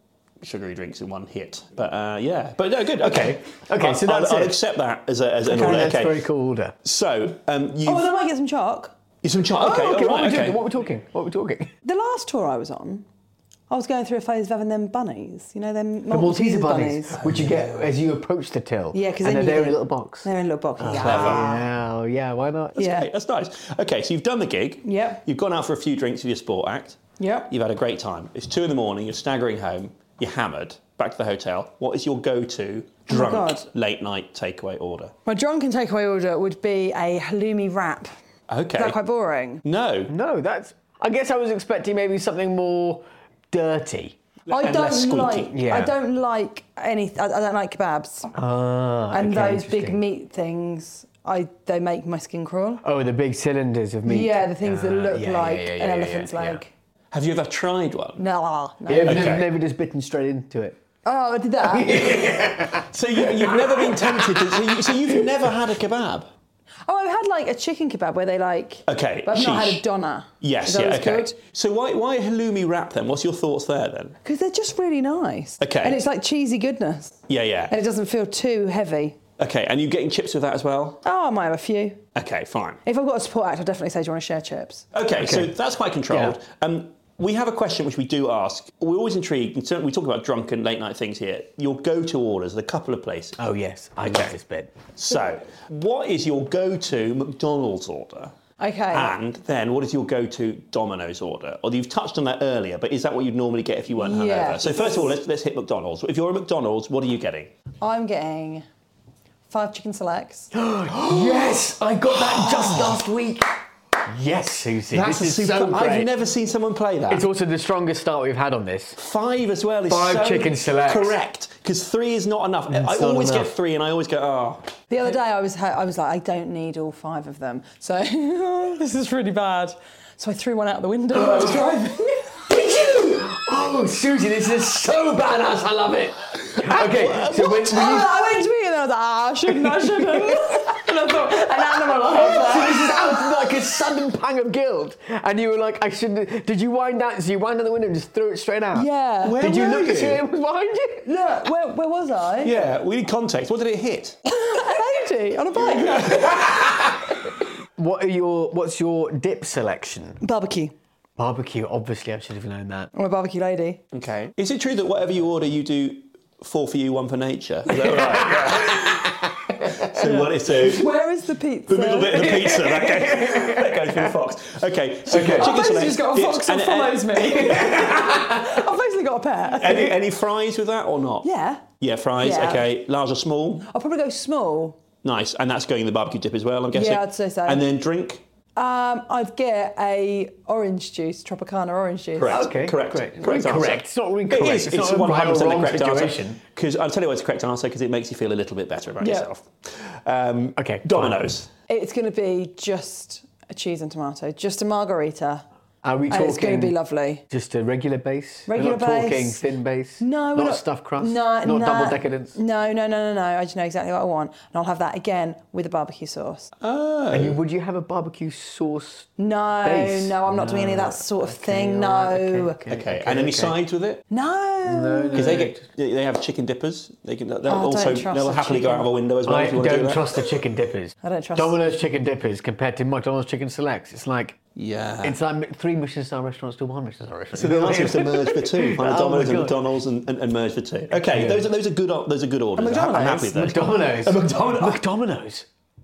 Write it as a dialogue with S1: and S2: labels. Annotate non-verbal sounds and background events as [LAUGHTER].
S1: sugary drinks in one hit. But uh, yeah, but no, good. Okay,
S2: Okay,
S1: I'll-
S2: so that's
S1: I'll, I'll
S2: it.
S1: accept that as, a, as an
S2: good.
S1: order.
S2: That's
S1: okay,
S2: very cool order.
S1: so um, you
S3: Oh, and I might get some chalk.
S1: some chocolate. Okay,
S2: Oh, okay,
S1: all
S2: what,
S1: right,
S2: we
S1: okay.
S2: doing? what are we talking? What are we talking?
S3: The last tour I was on, I was going through a phase of having them bunnies. You know, them
S2: The Malteser
S3: Malteser
S2: bunnies, which you get as you approach the till.
S3: Yeah, because
S2: and
S3: then
S2: they're
S3: you
S2: in a little box. Oh,
S3: They're in a little box. yeah.
S2: Yeah, oh, yeah, why not?
S3: Yeah.
S1: Great, that's nice. Okay, so you've done the gig.
S3: Yep.
S1: You've gone out for a few drinks with your sport act.
S3: Yep.
S1: You've had a great time. It's two in the morning. You're staggering home. You're hammered. Back to the hotel. What is your go-to
S3: Oh my
S1: drunk
S3: God.
S1: late night takeaway order?
S3: My drunken takeaway order would be a halloumi wrap.
S1: Okay.
S3: Is that quite boring?
S1: no.
S2: No, that's. I guess I was expecting maybe something more dirty.
S3: I
S1: And less
S3: don't
S1: squeaky.
S3: like.
S2: Yeah.
S3: I don't like any. I, I don't like kebabs
S2: Ah,
S3: and
S2: okay,
S3: those big
S2: interesting.
S3: meat things. I they make my skin crawl.
S2: Oh, the big cylinders of meat.
S3: Yeah, the things that
S2: Ah,
S3: look
S2: yeah, yeah,
S3: like
S2: yeah, yeah,
S3: an
S2: yeah,
S3: elephant's
S2: yeah, yeah.
S3: leg.
S1: Have you ever tried one?
S3: No, no.
S2: Yeah, but
S1: Okay.
S2: they've never just bitten straight into it.
S3: Oh, I did
S2: [LAUGHS]
S3: that.
S1: So you, you've never been tempted to. So, you, so you've never had a kebab.
S3: oh, I've had like a chicken kebab where they like.
S1: Okay,
S3: But I've not had
S1: sheesh.
S3: a doner.
S1: Yes.
S3: Is that
S1: Yeah.
S3: what's
S1: Okay.
S3: good?
S1: So why why halloumi wrap then? What's your thoughts there then?
S3: Because they're just really nice.
S1: Okay.
S3: And it's like cheesy goodness.
S1: Yeah.
S3: And
S1: Yeah.
S3: it doesn't feel too heavy.
S1: Okay. And you getting chips with that as well?
S3: Oh, I might have a few.
S1: Okay. Fine.
S3: If I've got a support act, I'll definitely say, do you want to share chips?
S1: Okay, so that's quite controlled. Um, we have a question which we do ask. We're always intrigued. And certainly we talk about drunk and late night things here. Your go to orders, there's a couple of places.
S2: Oh, yes, I [GASPS]
S1: Okay.
S2: love this bit.
S1: So, what is your go to McDonald's order?
S3: Okay.
S1: And then, what is your go to Domino's order? Although you've touched on that earlier, but is that what you'd normally get if you weren't hungover?
S3: Yes.
S1: So, first of all, let's, let's hit McDonald's. If you're at McDonald's, what are you getting?
S3: I'm getting five chicken selects.
S2: yes, I got [GASPS] that just last week. Yes, Susie, this is so great.
S1: I've never seen someone play that.
S2: It's also the strongest start we've had on this.
S1: Five as well is
S2: Five
S1: so
S2: chicken selects.
S1: Correct, because three is not enough. I
S2: not
S1: always
S2: enough.
S1: get three, and I always go, oh,
S3: The other day, I was ha- I was like, I don't need all five of them. So [LAUGHS] this is really bad. So I threw one out the window. when I was
S1: [LAUGHS]
S3: driving.
S2: Oh, Susie, this is so badass. I love it. Okay, so when, when
S3: [LAUGHS]
S2: you.
S3: I went to eat and I was like, ah, I shouldn't, I
S1: [LAUGHS]
S3: shouldn't. and I thought, an animal over
S2: So this is out like a sudden pang of guilt, and you were like, "I shouldn't." Did you wind out? So you wind out the window and just threw it straight out.
S3: Yeah. Where
S2: did you
S1: were
S2: look
S1: you?
S2: at it? It was behind you.
S3: Look, where, where was I?
S1: Yeah, we need context. What did it
S3: [LAUGHS]
S1: hit?
S3: An lady on a bike. No.
S2: What are your? What's your dip selection?
S3: Barbecue.
S2: Barbecue. Obviously, I should have known that.
S3: I'm a barbecue lady.
S1: Okay. Is it true that whatever you order, you do [LAUGHS]
S3: [LAUGHS]
S1: four for you, one for nature? Is that right? so what is so?
S3: Where is the pizza.
S1: The middle bit of the pizza. That goes, that goes for the fox. Okay. So
S2: Okay.
S1: chicken
S2: I've
S3: basically
S1: fillet,
S3: just got a
S1: it's-
S3: fox who
S1: and-
S3: follows me.
S1: and-
S3: I've basically got a
S1: [LAUGHS]
S3: pet.
S2: [LAUGHS]
S1: Any, any fries with that or not?
S3: Yeah.
S1: Yeah, fries.
S3: Yeah.
S1: Okay. Large or small?
S3: I'll probably go small.
S1: Nice. And that's going in the barbecue dip as well, I'm guessing.
S3: Yeah, I'd say so.
S1: And then drink?
S3: Um, I'd get a orange juice, Tropicana orange juice.
S1: Correct.
S2: Okay,
S1: Uh, Correct.
S2: great.
S1: Correct.
S2: Incorrect.
S1: Answer.
S2: It's not incorrect.
S1: It is.
S2: It's
S1: It's,
S2: not a
S1: 100%
S2: right or
S1: the
S2: wrong
S1: correct answer.
S2: situation.
S1: Because I'll tell you why it's the correct answer because it makes you feel a little bit better about
S3: Yeah.
S1: yourself. Um,
S2: Okay, fine.
S1: Dominoes.
S3: It's going to be just a cheese and tomato, just a margarita.
S2: Are
S3: And
S2: we talking?
S3: Oh, it's going to be lovely.
S2: Just a regular base.
S3: Regular
S2: we're not talking
S3: base.
S2: thin base.
S3: No,
S2: not
S3: we're
S2: a stuffed crust.
S3: No,
S2: not
S3: no,
S2: double decadence.
S3: No, no, no, no, no. I just know exactly what I want, and I'll have that again with a barbecue sauce.
S2: And you, would you have a barbecue sauce?
S3: No,
S2: Base.
S3: no, I'm not doing any of that sort of thing. No,
S2: all right, okay,
S1: Okay. and any sides with it?
S3: no.
S1: Because they get they have chicken dippers. They can. They'll
S3: I don't
S1: also
S3: trust
S1: they'll
S3: the
S1: happily go out
S3: chicken.
S1: of a window as well.
S2: I
S1: if you want to do
S2: don't
S1: that.
S2: trust the chicken dippers. I
S3: don't trust-
S2: Domino's chicken dippers compared to McDonald's chicken selects. It's like
S1: Yeah.
S2: it's like three Michelin star restaurants to one Michelin star restaurant.
S1: So the answer is to merge the two. Find a
S2: Oh
S1: Domino's
S2: my
S1: and
S2: God.
S1: McDonald's and, and, and merge the two. Okay, those are those are good o- those are good orders. I'm
S3: McDonald's?
S1: happy with those.
S2: McDonald's.
S1: A McDonald's.
S2: McDonald's.